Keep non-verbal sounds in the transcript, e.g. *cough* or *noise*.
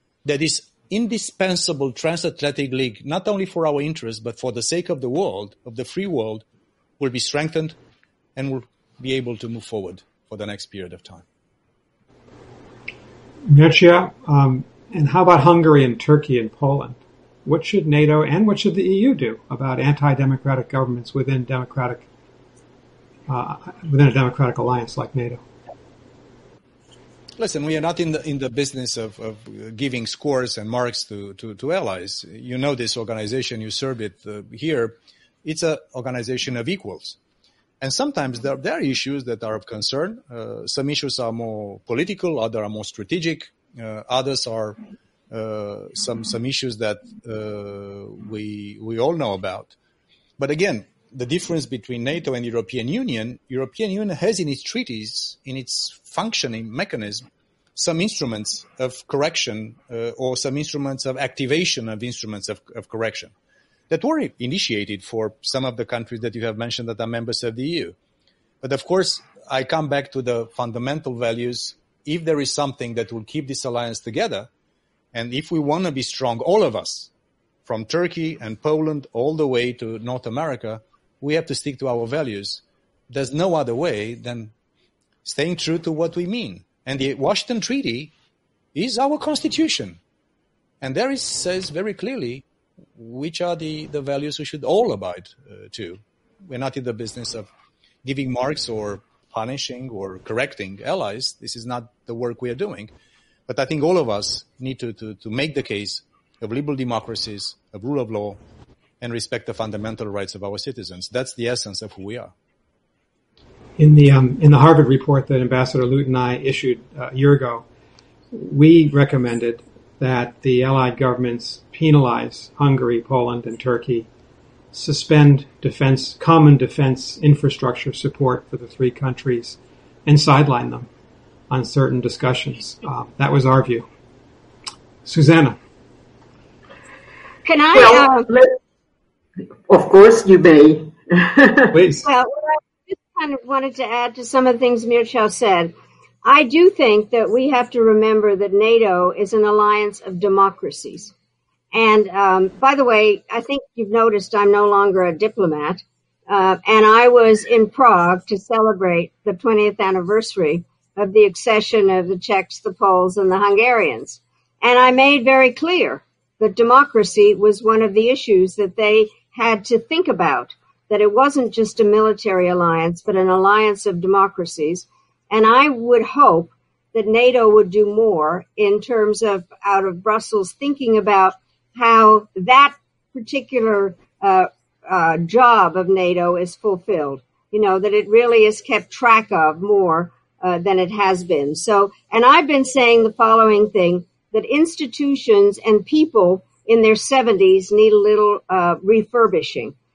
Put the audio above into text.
that this indispensable transatlantic league, not only for our interests, but for the sake of the world, of the free world, will be strengthened and will be able to move forward for the next period of time. Mircea, um, and how about Hungary and Turkey and Poland? What should NATO and what should the EU do about anti-democratic governments within democratic uh, within a democratic alliance like NATO? Listen, we are not in the in the business of, of giving scores and marks to, to, to, allies. You know this organization, you serve it uh, here. It's an organization of equals. And sometimes there, there are issues that are of concern. Uh, some issues are more political, others are more strategic, uh, others are uh, some some issues that uh, we we all know about. But again, the difference between NATO and European Union, European Union has in its treaties, in its functioning mechanism, some instruments of correction uh, or some instruments of activation of instruments of, of correction that were initiated for some of the countries that you have mentioned that are members of the EU. But of course, I come back to the fundamental values. If there is something that will keep this alliance together, and if we want to be strong, all of us, from Turkey and Poland all the way to North America, we have to stick to our values. There's no other way than staying true to what we mean. And the Washington Treaty is our constitution. And there it says very clearly which are the, the values we should all abide uh, to. We're not in the business of giving marks or punishing or correcting allies. This is not the work we are doing. But I think all of us need to, to, to make the case of liberal democracies, of rule of law, and respect the fundamental rights of our citizens. That's the essence of who we are. In the um, in the Harvard report that Ambassador Lute and I issued uh, a year ago, we recommended that the Allied governments penalize Hungary, Poland, and Turkey, suspend defense, common defense infrastructure support for the three countries, and sideline them on certain discussions. Uh, that was our view. Susanna. Can I? Well, uh, of course, you may. *laughs* Please. Well, I just kind of wanted to add to some of the things Mircea said. I do think that we have to remember that NATO is an alliance of democracies. And um, by the way, I think you've noticed I'm no longer a diplomat. Uh, and I was in Prague to celebrate the 20th anniversary of the accession of the Czechs, the Poles, and the Hungarians. And I made very clear that democracy was one of the issues that they had to think about, that it wasn't just a military alliance, but an alliance of democracies. And I would hope that NATO would do more in terms of out of Brussels thinking about how that particular uh, uh, job of NATO is fulfilled. You know, that it really is kept track of more uh, than it has been. So, and I've been saying the following thing that institutions and people in their 70s need a little uh, refurbishing.